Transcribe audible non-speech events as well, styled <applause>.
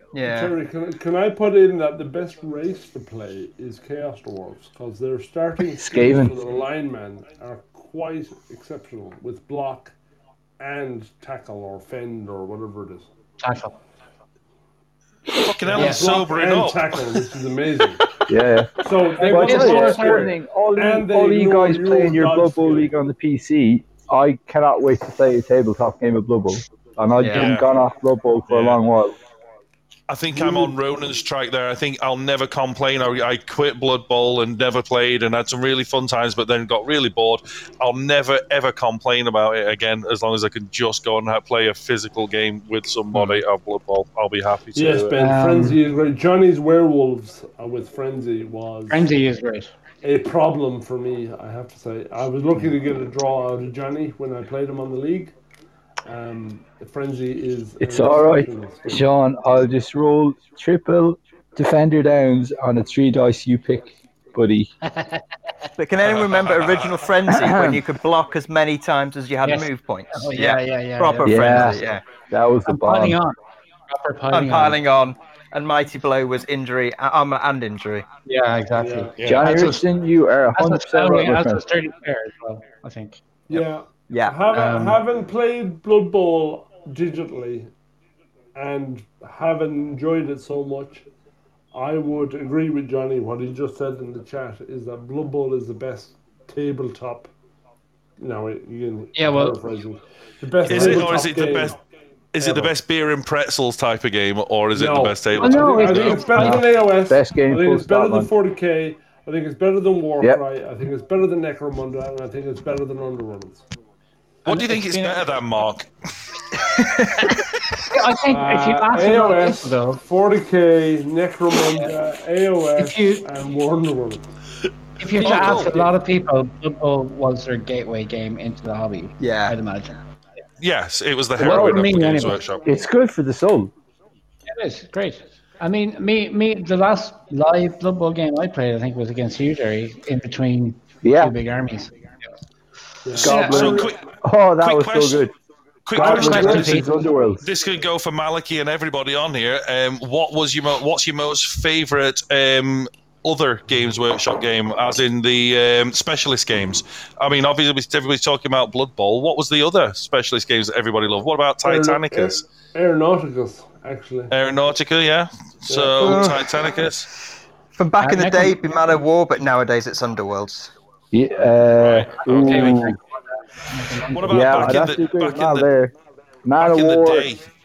Yeah. Terry, can, can I put in that the best race to play is Chaos Dwarves because their starting Skaven. skills for their linemen are quite exceptional with block and tackle or fend or whatever it is. Tackle. Fucking hell, Yeah. it's Block sobering and up. tackle, which is amazing. Yeah. so they Well, I want tell to you, more it's exciting. work here. happening. all, And you, all they you know guys your playing your dodge Blood Bowl skill. League on the PC, I cannot wait to play a tabletop game of Blood Bowl. And I've Yeah. been gone off Blood Bowl for Yeah. a long while. I think I'm on Ronan's track there. I think I'll never complain. I, I quit Blood Bowl and never played and had some really fun times, but then got really bored. I'll never, ever complain about it again as long as I can just go and ha- play a physical game with somebody at Blood Bowl. I'll be happy to. Hmm. Yes, do it. Ben. Um, Frenzy is great. Johnny's werewolves uh, with Frenzy was Frenzy is great. a problem for me, I have to say. I was lucky to get a draw out of Johnny when I played him on the league. Um, the frenzy is. It's an all right, exceptional skill. Sean. I'll just roll triple defender downs on a three dice you pick, buddy. But can anyone remember Original Frenzy when <laughs> you could block as many times as you had Yes. move points? Oh, yeah, yeah, yeah. yeah. Proper Yeah. Frenzy, yeah. That was the I'm piling bomb. on. Proper And piling, piling on. And Mighty Blow was injury, uh, armor and injury. on. Yeah, exactly. Yeah. Johnny That's a- Richardson, you are That's 100 what's percent right, my that's friend. what's dirty fair as well, I think. Yeah. Yeah. Um, Having, having played Blood Bowl digitally and having enjoyed it so much, I would agree with Johnny. What he just said in the chat is that Blood Bowl is the best tabletop. No, you can Yeah, well- paraphrase it. the best Is it, or tabletop is it the game. best? Is it the Ever. best beer and pretzels type of game, or is it No. the best Oh, table? no, I it's- think it's better than AOS. Best game I think full it's better stop, than man. 40k. I think it's better than Warcry. Yep. I think it's better than Necromunda, and I think it's better than Underworlds. What do you think It's is been a- better than Mark? I think if you Uh, ask me about this, AOS, though, 40k, Necromunda, AOS, If you- and Underworld. if you Oh, to ask cool. a lot of people, Blood Bowl was their gateway game into the hobby. Yeah. I'd imagine. Yes, it was the what heroin would of the mean Games anyway? Workshop. It's good for the soul. It is great. I mean, me, me, the last live Blood Bowl game I played, I think, was against you, Jerry, in between Yeah. two big armies. God Yeah, bless. So Um, quick, Oh, that quick was so question. good. quick Right, question. we're Versus Pete. Underworld. This could go for Maliki and everybody on here. Um, what was your mo- what's your most favourite um, other Games Workshop game, as in the um, specialist games? I mean, obviously everybody's talking about Blood Bowl. What was the other specialist games that everybody loved? What about Titanicus, Uh, Aer- Aeronauticus, actually. Aeronautica? Yeah, so Yeah. Titanicus. From back in Uh, the Necron- day, it'd be Man of War, but nowadays it's Underworlds. Yeah, uh, Okay, we ooh, can- What about yeah, I'd back, have to in the, agree with back, Mal in the, there. Man back of in the War, day?